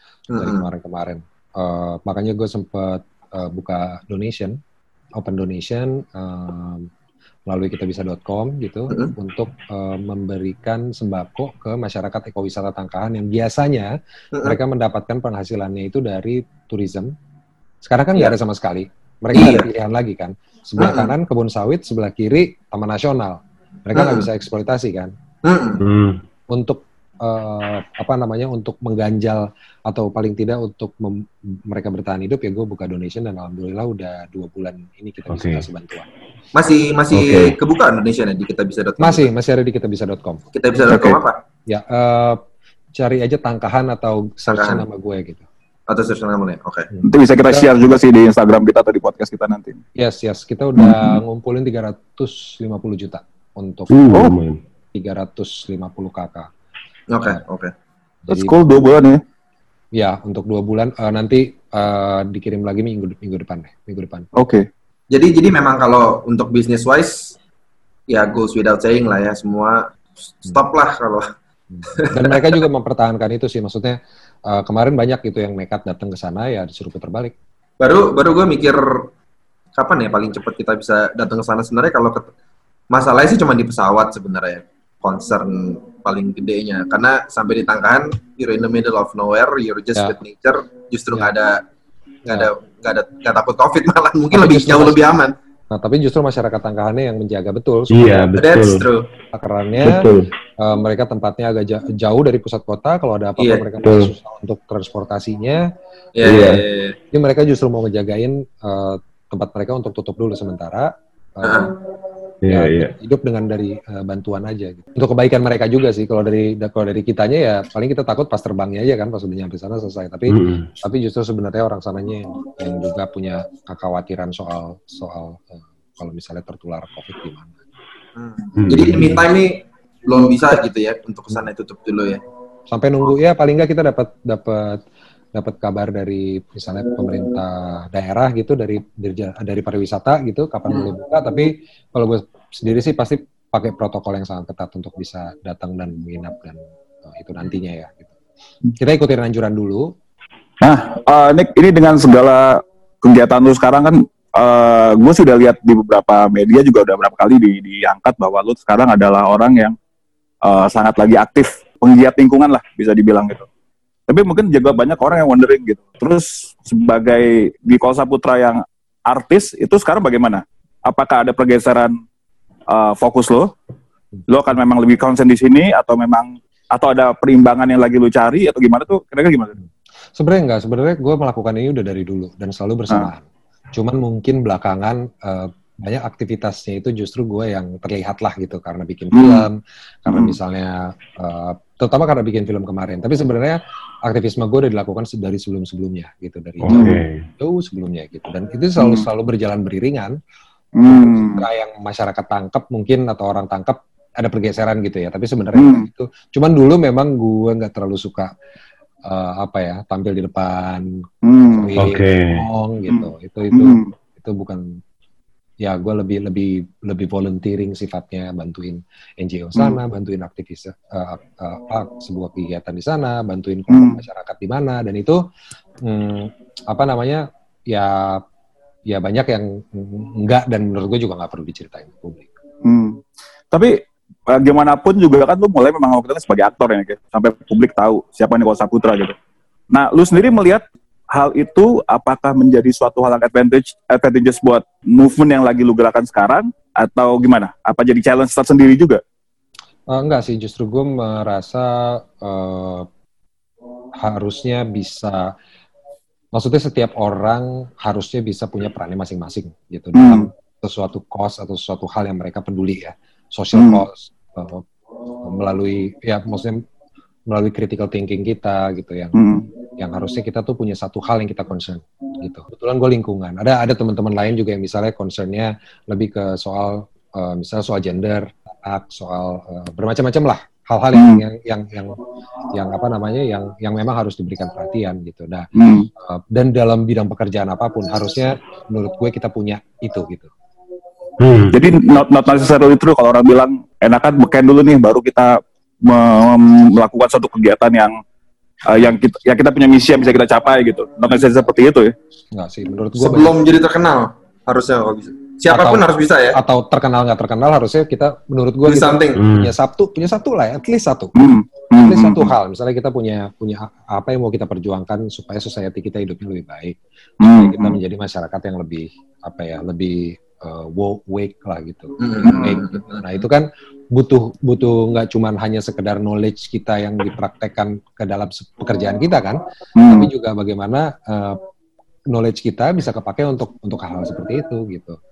dari Mm-mm. kemarin-kemarin. Eh, makanya gue sempat eh, buka donation, open donation eh, melalui kitabisa.com gitu Mm-mm. untuk eh, memberikan sembako ke masyarakat ekowisata Tangkahan yang biasanya Mm-mm. mereka mendapatkan penghasilannya itu dari tourism. Sekarang kan nggak Iya. ada sama sekali. Mereka nggak ada Iya. pilihan lagi kan. Sebelah Mm-mm. kanan kebun sawit, sebelah kiri taman nasional. Mereka nggak bisa eksploitasi kan. Hmm. Untuk eh, apa namanya untuk mengganjal atau paling tidak untuk mem- mereka bertahan hidup ya gue buka donation dan alhamdulillah udah dua bulan ini kita bisa Oke. kasih bantuan. Masih masih Oke. kebuka Indonesia nih di kita bisa Masih masih ada di. Kita bisa Oke. apa? Ya eh, cari aja tangkahan atau search Tangkahan. nama gue gitu. Atau search namanya? Oke. Nanti bisa kita share juga sih di Instagram kita atau di podcast kita nanti. Yes, yes. Kita udah ngumpulin 350 juta untuk Uh, Oh. lumayan. 350 KK. Oke, oke. That's Jadi cool, dua bulan ya. ya untuk dua bulan eh, nanti eh, dikirim lagi minggu minggu depan deh, minggu depan. Oke. Jadi jadi memang kalau untuk business wise ya goes without saying lah ya semua stop lah kalau Dan mereka juga mempertahankan itu sih, maksudnya eh, kemarin banyak gitu yang nekat datang ke sana ya disuruh putar balik. baru baru gue mikir kapan ya paling cepat kita bisa datang ke sana sebenarnya kalau ket- masalahnya sih cuma di pesawat sebenarnya concern paling gedenya karena sampai di tangkahan you're in the middle of nowhere you're just Ya. with nature justru nggak ada nggak ada nggak ada nggak takut covid malah mungkin Tapi lebih jauh lebih aman Nah, tapi justru masyarakat tangkahannya yang menjaga betul Iya, that's betul. true takarannya Betul. eh, mereka tempatnya agak ja- jauh dari pusat kota. Kalau ada apa-apa Iya, mereka betul. masih susah untuk transportasinya. ya Iya. ya, ya, ya. Jadi mereka justru mau ngejagain eh, tempat mereka untuk tutup dulu sementara. Uh, Ah. Iya, ya, iya. hidup dengan dari uh, bantuan aja gitu. Untuk kebaikan mereka juga sih. Kalau dari kalau dari kitanya ya paling kita takut pas terbangnya aja kan pas udah nyampe sana selesai. Tapi Mm. tapi justru sebenarnya orang sananya yang, yang juga punya kekhawatiran soal soal uh, kalau misalnya tertular COVID gimana. Hmm. Hmm. Jadi in meantime nih belum bisa gitu ya untuk ke sana tutup dulu ya. Sampai nunggu ya paling nggak kita dapat dapat dapat kabar dari misalnya pemerintah daerah gitu dari dari, dari pariwisata gitu kapan Hmm. boleh buka tapi kalau gue sendiri sih pasti pakai protokol yang sangat ketat untuk bisa datang dan menginap dan uh, itu nantinya ya gitu. Kita ikutin anjuran dulu. Nah, eh, Nick, ini dengan segala kegiatan lu sekarang kan, eh gue sudah lihat di beberapa media juga udah berapa kali di, diangkat bahwa lu sekarang adalah orang yang eh, sangat lagi aktif, penggiat lingkungan lah bisa dibilang gitu. Tapi mungkin juga banyak orang yang wondering gitu. Terus sebagai di Kolsa Putra yang artis itu sekarang bagaimana? Apakah ada pergeseran eh, fokus lo? Lo akan memang lebih konsen di sini atau memang atau ada perimbangan yang lagi lu cari atau gimana tuh? Kira-kira gimana? Sebenarnya enggak, sebenarnya gue melakukan ini udah dari dulu dan selalu bersamaan. Cuman mungkin belakangan eh, banyak aktivitasnya itu justru gue yang terlihat lah gitu karena bikin Hmm. film, karena Hmm. misalnya eh, terutama karena bikin film kemarin. Tapi sebenarnya aktivisme gue udah dilakukan se- dari sebelum-sebelumnya gitu, dari Oke. jauh, jauh sebelumnya gitu. Dan itu selalu Hmm. selalu berjalan beriringan. Hmm. Yang masyarakat tangkap mungkin atau orang tangkap ada pergeseran gitu ya. Tapi sebenarnya Hmm. gitu. Cuman dulu memang gue nggak terlalu suka eh, apa ya tampil di depan Hmm. ngomong gitu. Itu itu Hmm. itu bukan ya gue lebih lebih lebih volunteering sifatnya bantuin NGO sana, bantuin aktivis eh, eh, apa sebuah kegiatan di sana, bantuin kelompok Hmm. masyarakat di mana dan itu hmm, apa namanya ya ya banyak yang enggak dan menurut gue juga nggak perlu diceritain ke publik. Hmm. Tapi bagaimanapun juga kan lu mulai memang waktu itu sebagai aktor ya, sampai publik tahu siapa Nicole Saputra gitu. Nah, lu sendiri melihat hal itu apakah menjadi suatu hal yang advantage advantageous buat movement yang lagi lu gerakan sekarang atau gimana? Apa jadi challenge tersendiri juga? Eh, enggak sih, justru gue merasa eh, harusnya bisa, maksudnya setiap orang harusnya bisa punya perannya masing-masing gitu Hmm. dalam sesuatu cause atau sesuatu hal yang mereka peduli ya, social Hmm. cause eh, melalui ya maksudnya melalui critical thinking kita gitu yang Hmm. yang harusnya kita tuh punya satu hal yang kita concern gitu. Kebetulan gue lingkungan. Ada ada teman-teman lain juga yang misalnya concernnya lebih ke soal eh, misalnya soal gender, hak, soal eh, bermacam-macam lah hal-hal yang, Hmm. yang yang yang yang apa namanya yang yang memang harus diberikan perhatian gitu. Nah, Hmm. eh, dan dalam bidang pekerjaan apa pun harusnya menurut gue kita punya itu gitu. Hmm. Jadi not, not necessarily true kalau orang bilang enakan beken dulu nih baru kita melakukan suatu kegiatan yang eh, yang kita yang kita punya misi yang bisa kita capai gitu. Not necessarily seperti itu ya. Enggak sih, menurut gue Sebelum jadi terkenal harusnya kalau bisa. Siapa pun Atau- harus bisa ya. atau terkenal nggak terkenal harusnya kita menurut gue kita something. Hmm. punya satu punya satu lah, at least satu. Hmm. At least Hmm. satu hal, misalnya kita punya punya apa yang mau kita perjuangkan supaya society kita hidupnya lebih baik, Hmm. kita menjadi masyarakat yang lebih apa ya, lebih uh, woke, wake lah gitu. Hmm. Gitu. Nah itu kan butuh butuh nggak cuman hanya sekedar knowledge kita yang dipraktekkan ke dalam pekerjaan kita kan, Hmm. tapi juga bagaimana uh, knowledge kita bisa kepakai untuk untuk hal-hal seperti itu gitu